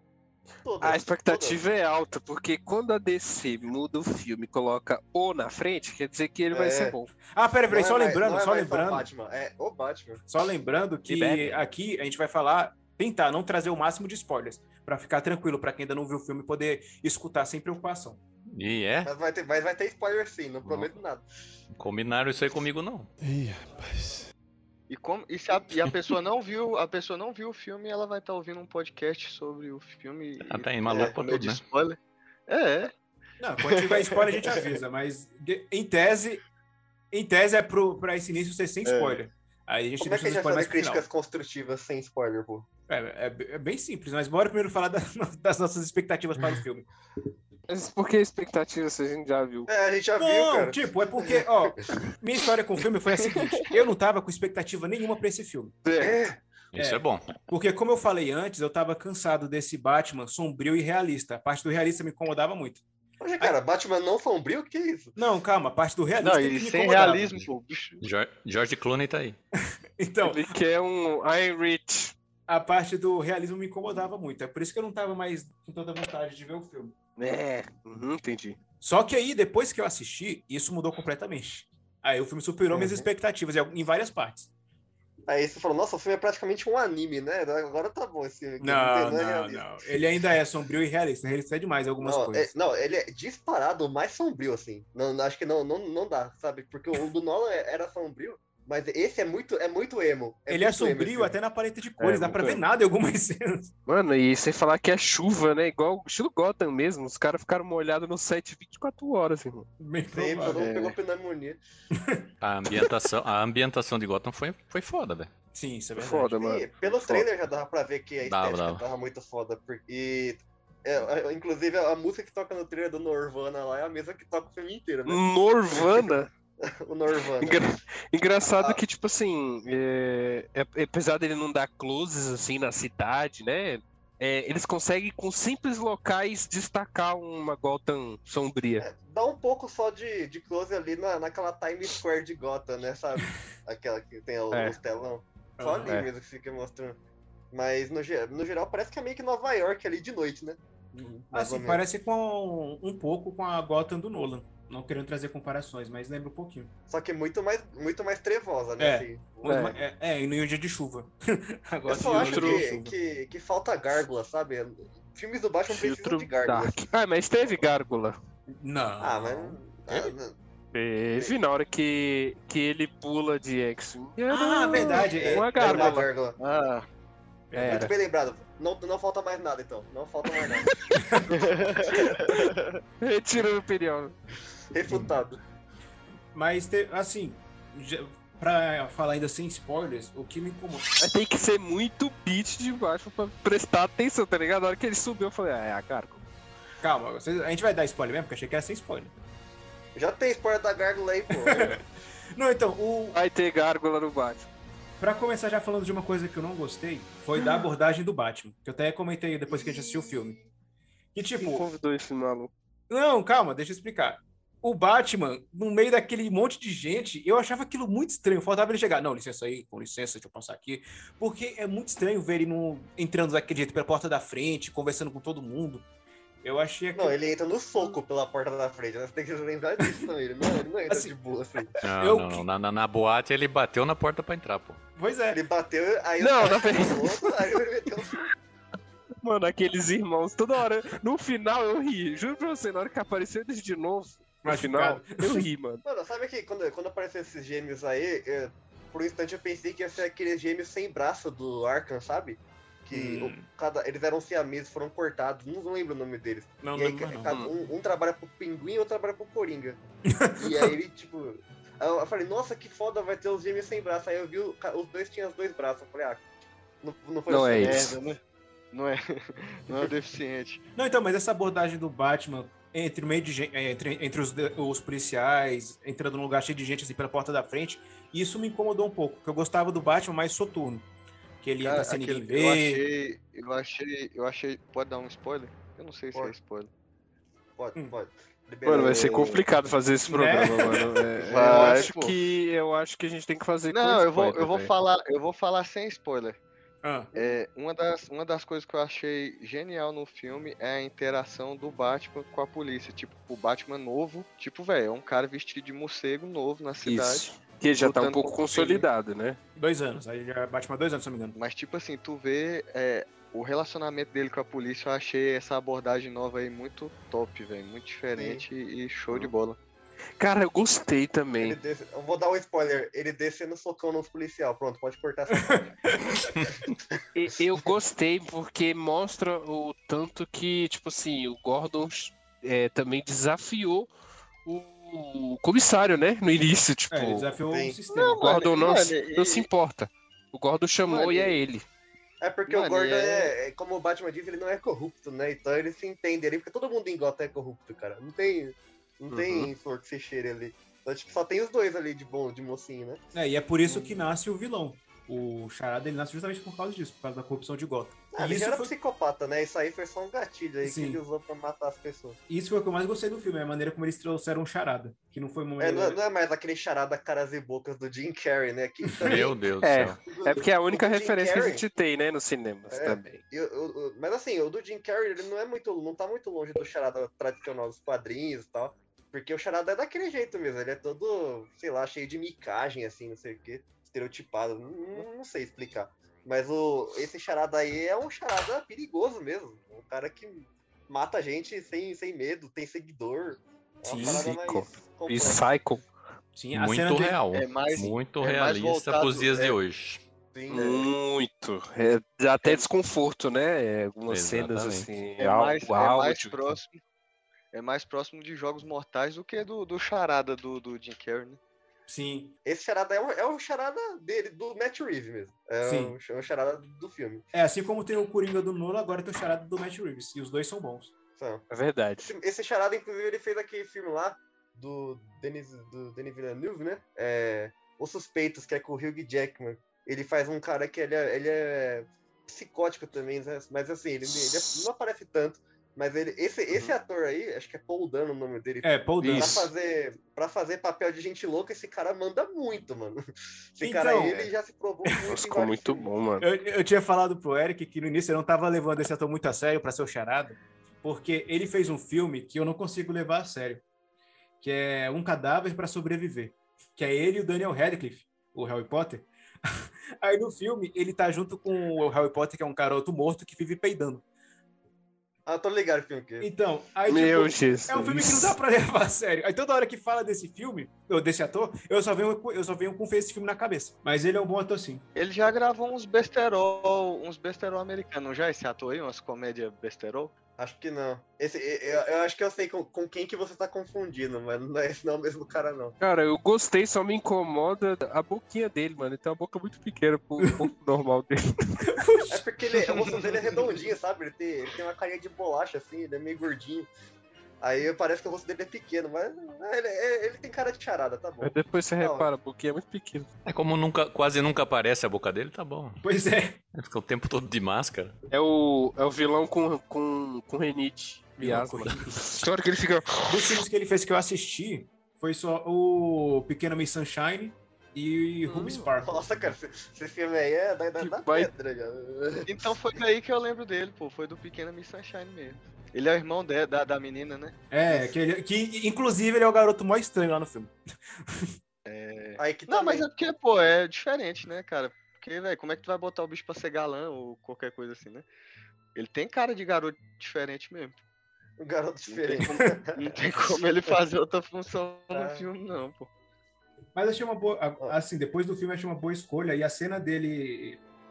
Todos, A expectativa é alta, porque quando a DC muda o filme e coloca O na frente, quer dizer que ele vai É. ser bom. Ah, peraí, peraí, todos. Não só é mais- lembrando, não é só mais lembrando. O Batman. É o Batman. Só lembrando que Libere. aqui a gente vai falar, tentar não trazer o máximo de spoilers, pra ficar tranquilo, pra quem ainda não viu o filme poder escutar sem preocupação. E é, Mas vai ter, mas vai ter spoiler sim, não prometo nada. combinaram isso aí comigo não. E, como, e se a, e a pessoa não viu, a pessoa não viu o filme, ela vai estar ouvindo um podcast sobre o filme. e- Ah, tá aí, maluco é, com pra tudo, medo de né? spoiler. É, é. Não, quando tiver spoiler a gente avisa, mas de- em tese, em tese é pro, pra esse início ser sem É. spoiler. Aí a gente Como é que deixa a os gente vai spoilers mais fazer pro final. críticas construtivas sem spoiler, pô? É, é- é bem simples, mas bora primeiro falar da- das nossas expectativas para o filme. Mas por que a expectativa se a gente já viu? É, a gente já viu, Não, cara. tipo, é porque, ó, minha história com o filme foi a seguinte: eu não tava com expectativa nenhuma pra esse filme. Isso É. é, bom. Porque, como eu falei antes, eu tava cansado desse Batman sombrio e realista. A parte do realista me incomodava muito. Olha, cara, Batman não sombrio, que isso? Não, calma, a parte do realista Não, é que e me sem incomodava. realismo, pô. bicho. Jor- George Clooney tá aí. Então, Ele quer um I'm Rich. a parte do realismo me incomodava muito. É por isso que eu não tava mais com tanta vontade de ver o filme. É, uhum, entendi. Só que aí, depois que eu assisti, isso mudou completamente. Aí o filme superou minhas Uhum. expectativas em al- em várias partes. Aí você falou, nossa, o filme é praticamente um anime, né? Agora tá bom esse. esse Não, filme é não, realista. não. Ele ainda é sombrio e realista. Realista é demais em algumas Não, é- coisas. não, ele é disparado o mais sombrio, assim. Não, não- acho que não, não, não dá, sabe? Porque o do Nolan é- era sombrio, mas esse é muito, é muito emo. Ele é muito emo, sombrio esse até na paleta de cores, É, dá pra muito ver nada em algumas cenas. Mano, e sem falar que é chuva, né? Igual estilo Gotham mesmo. Os caras ficaram molhados no set 24 horas, irmão. Bem filme. Sim, todo provável. mundo pegou pneumonia. A ambientação, a ambientação de Gotham foi, foi foda, velho. Sim, isso é verdade. Foda, mano. E pelo trailer já dava pra ver que a Dava, estética dava. tava muito foda. Porque, e, é, a- inclusive, a música que toca no trailer do Norvana lá é a mesma que toca o filme inteiro, Hum. né? Norvana. O Norvana. Engra- Engraçado Ah. que, tipo assim, é, é- apesar dele não dar closes assim na cidade, né? é, eles conseguem com simples locais destacar uma Gotham sombria. Dá um pouco só de, de close ali na, naquela Times Square de Gotham, né? Sabe? Aquela que tem o- É. os telão. Só ali É. mesmo que fica mostrando. Mas no, ge- no geral parece que é meio que Nova Uhum. York ali de noite, né? Mais ou Assim, menos. um parece com um pouco com a Gotham do Nolan. Não querendo trazer comparações, mas lembra um pouquinho. Só que muito mais, muito mais trevosa, né? É. assim. É, é, e no dia de chuva. Agora Eu só acho filtro- que, que, que falta gárgula, sabe? Filmes do Batman precisam de gárgula. assim. Dark. Ah, mas teve gárgula. Não. Ah, mas. É? Teve na hora que, que ele pula de X-Wing. Ah, verdade. É, Uma É uma gárgula. gárgula. Ah, Era. Muito bem lembrado. Não, não falta mais nada, então. Não falta mais nada. Retiro o periódico. Refutado. Mas, te- assim, já- pra falar ainda sem spoilers, o que me incomoda. Mas Tem que ser muito beat de baixo pra prestar atenção, tá ligado? Na hora que ele subiu, eu falei, ah, é a gárgula. Calma, vocês- a gente vai dar spoiler mesmo, porque achei que era sem spoiler. Já tem spoiler da gárgula aí, pô. Não, então, o... Vai ter gárgula no Batman. pra começar já falando de uma coisa que eu não gostei, foi da abordagem do Batman, que eu até comentei depois que a gente assistiu o filme. Que, Quem tipo, convidou esse maluco? Não, calma, deixa eu explicar. O Batman, no meio daquele monte de gente, eu achava aquilo muito estranho. Faltava ele chegar. Não, licença aí, com licença, deixa eu passar aqui. Porque é muito estranho ver ele no- entrando daquele jeito pela porta da frente, conversando com todo mundo. Eu achei aquilo. Não, ele entra no soco pela porta da frente. né? Você tem que lembrar disso também. Ele não, ele não entra Assim, de boa assim. Não, Eu não, que- não. Na, na, na boate ele bateu na porta pra entrar, pô. Pois é. Ele bateu, aí Não, o na cara verdade- pulou, aí ele meteu um Mano, aqueles irmãos, toda hora. No final eu ri. Juro pra você, na hora que apareceu eles de novo. No final, Machucado. eu ri, mano. Mano, sabe que quando, quando apareceram esses gêmeos aí, eu- por um instante eu pensei que ia ser aqueles gêmeos sem braço do Arkham, sabe? Que Hum. o- cada, eles eram siameses, foram cortados, não lembro o nome deles. Não, e aí, lembro mais não. cada- um, um trabalha pro Pinguim e outro trabalha pro Coringa. e aí ele, tipo... aí Eu falei, nossa, que foda, vai ter os gêmeos sem braço. Aí eu vi, o ca- os dois tinham os dois braços. Eu falei, ah, não, não foi Não assim. é isso. merda, né? Não é, não é deficiente. Não, então, mas essa abordagem do Batman entre o meio de gente, entre, entre os, de- os policiais, entrando num lugar cheio de gente assim pela porta da frente, isso me incomodou um pouco, porque eu gostava do Batman mais soturno. Que ele Cara, entra sem ninguém aquele- eu ver. achei, eu achei, eu achei. Pode dar um spoiler? Eu não sei se é Pode. spoiler. Pode, Hum. pode. Libera Mano, vai o- ser complicado fazer esse Né? programa, mano. É, Vai, eu, acho pô. que, eu acho que a gente tem que fazer. com Não, eu vou, spoiler, eu vou velho. falar, eu vou falar sem spoiler. Ah, É, uma, das, uma das coisas que eu achei genial no filme é a interação do Batman com a polícia. Tipo, o Batman novo, tipo, velho, é um cara vestido de morcego novo na cidade. Isso. Que já tá um Lutando pouco com o consolidado, né? dois anos. Aí já Batman dois anos, se não me engano. Mas, tipo assim, tu vê é, o relacionamento dele com a polícia. Eu achei essa abordagem nova aí muito top, velho. Muito diferente e e show de bola. Cara, eu gostei Ele também. desce- eu vou dar um spoiler. Ele descendo socão nos policial. Pronto, pode cortar essa E- Eu gostei porque mostra o tanto que, tipo assim, o Gordon é, também desafiou o comissário, né? No início, tipo, É, ele desafiou bem. o sistema. o Gordon não, Mano, se- e- não se importa. O Gordon chamou Mano, e é ele. É porque o Mano, Gordon é- é... é- como o Batman diz, ele não é corrupto, né? Então ele se entende ali, porque todo mundo em Gotham é corrupto, cara. Não tem, não Uhum. tem flor que se cheira ali. Então, tipo, só tem os dois ali de bom, de mocinho, né? É, e é por isso que nasce o vilão. O Charada ele nasce justamente por causa disso, por causa da corrupção de Gotham. Ah, E ele já isso, era foi, psicopata, né? Isso aí foi só um gatilho aí Sim. que ele usou pra matar as pessoas. isso foi o que eu mais gostei do filme, é a maneira como eles trouxeram o Charada. Que não foi né? uma É, maneira. não, é- não é mais aquele charada caras e bocas do Jim Carrey, né? Que também- Meu Deus É. do céu. o do- É porque é a única o do Jim referência que a Carrey, gente tem, né, nos cinemas É. também. eu- eu- eu- mas assim, o do Jim Carrey, ele não é muito, não tá muito longe do charada tradicional dos quadrinhos e tal. Porque o charada é daquele jeito mesmo, ele é todo, sei lá, cheio de micagem, assim, não sei o quê, estereotipado, não, não- não sei explicar. Mas o, esse charada aí é um charada perigoso mesmo, um cara que mata gente sem, sem medo, tem seguidor. É Sim, uma parada mais psico. complexa. Psycho. Sim, a cena Muito dele- real. É mais- Muito é mais realista voltado, pros dias de é. hoje. Sim, é. Muito. É, dá até desconforto, né? Algumas cenas Exatamente. assim. É ao- mais, o é mais áudio. tipo próximo. É mais próximo de jogos mortais do que do, do charada do, do Jim Carrey, né? Sim. Esse charada é um, é um charada dele, do Matt Reeves mesmo. É Sim. um, é um charada do filme. É assim como tem o Coringa do Nolo, agora tem o Charada do Matt Reeves. E os dois são bons. São. É verdade. Esse, esse charada, inclusive, ele fez aquele filme lá do Denis, do Denis Villeneuve, né? É, Os Suspeitos, que é com o Hugh Jackman. Ele faz um cara que ele é, ele é psicótico também, né? mas assim, ele, ele não aparece tanto. Mas ele, esse, esse ator aí, acho que é Paul Dano o nome dele. Uhum. É, Paul Dano. Pra Isso. fazer, pra fazer papel de gente louca, esse cara manda muito, mano. Esse cara Então, aí, ele já se provou muito. em Nossa, ficou vários muito filmes. bom, mano. Eu, eu tinha falado pro Eric que no início eu não tava levando esse ator muito a sério pra ser o Charada, porque ele fez um filme que eu não consigo levar a sério. que é Um Cadáver para Sobreviver, que é ele e o Daniel Radcliffe, o Harry Potter. Aí no filme, ele tá junto com o Harry Potter, que é um garoto morto que vive peidando. Ah, tô ligado, filme que. Então, aí Meu tipo, Jesus. é um filme que não dá pra levar a sério. Aí toda hora que fala desse filme, ou desse ator, eu só venho, com- eu só venho com esse filme na cabeça. Mas ele é um bom ator sim. Ele já gravou uns besterol, uns besterol americanos, já esse ator aí, umas comédias besterol. Acho que não. Esse, eu, eu acho que eu sei com, com quem que você tá confundindo, mas não é esse não é o mesmo cara, não. Cara, eu gostei, só me incomoda a boquinha dele, mano. Ele tem uma boca muito pequena pro corpo normal dele. É porque ele, o rosto dele é redondinho, sabe? Ele tem, ele tem uma carinha de bolacha, assim, ele é meio gordinho. Aí parece que o rosto dele é pequeno, mas é, ele, é- ele tem cara de charada, tá bom. Mas depois você Não. repara, a boquinha é muito pequena. É como nunca, quase nunca aparece a boca dele, tá bom. Pois é. Ele fica o tempo todo de máscara. É o, é o vilão com, com, com renite. E Vilão com asma. Toda hora que ele fica. Dos filmes que ele fez que eu assisti, foi só o Pequena Miss Sunshine e Ruby Sparkle. Hum. Nossa, cara, esse, esse filme aí é da, da, Que da baita- pedra, já. Então foi daí que eu lembro dele, pô. Foi do Pequena Miss Sunshine mesmo. Ele é o irmão de- da, da menina, né? É, que, ele- que inclusive ele é o garoto mais estranho lá no filme. Aí que Não, também- mas é porque, pô, é diferente, né, cara? Porque, velho, como é que tu vai botar o bicho pra ser galã ou qualquer coisa assim, né? Ele tem cara de garoto diferente mesmo. Um garoto diferente. Não tem é- como ele fazer outra função É. no filme, não, pô. Mas achei uma boa. a- Assim, depois do filme, achei uma boa escolha. E a cena dele.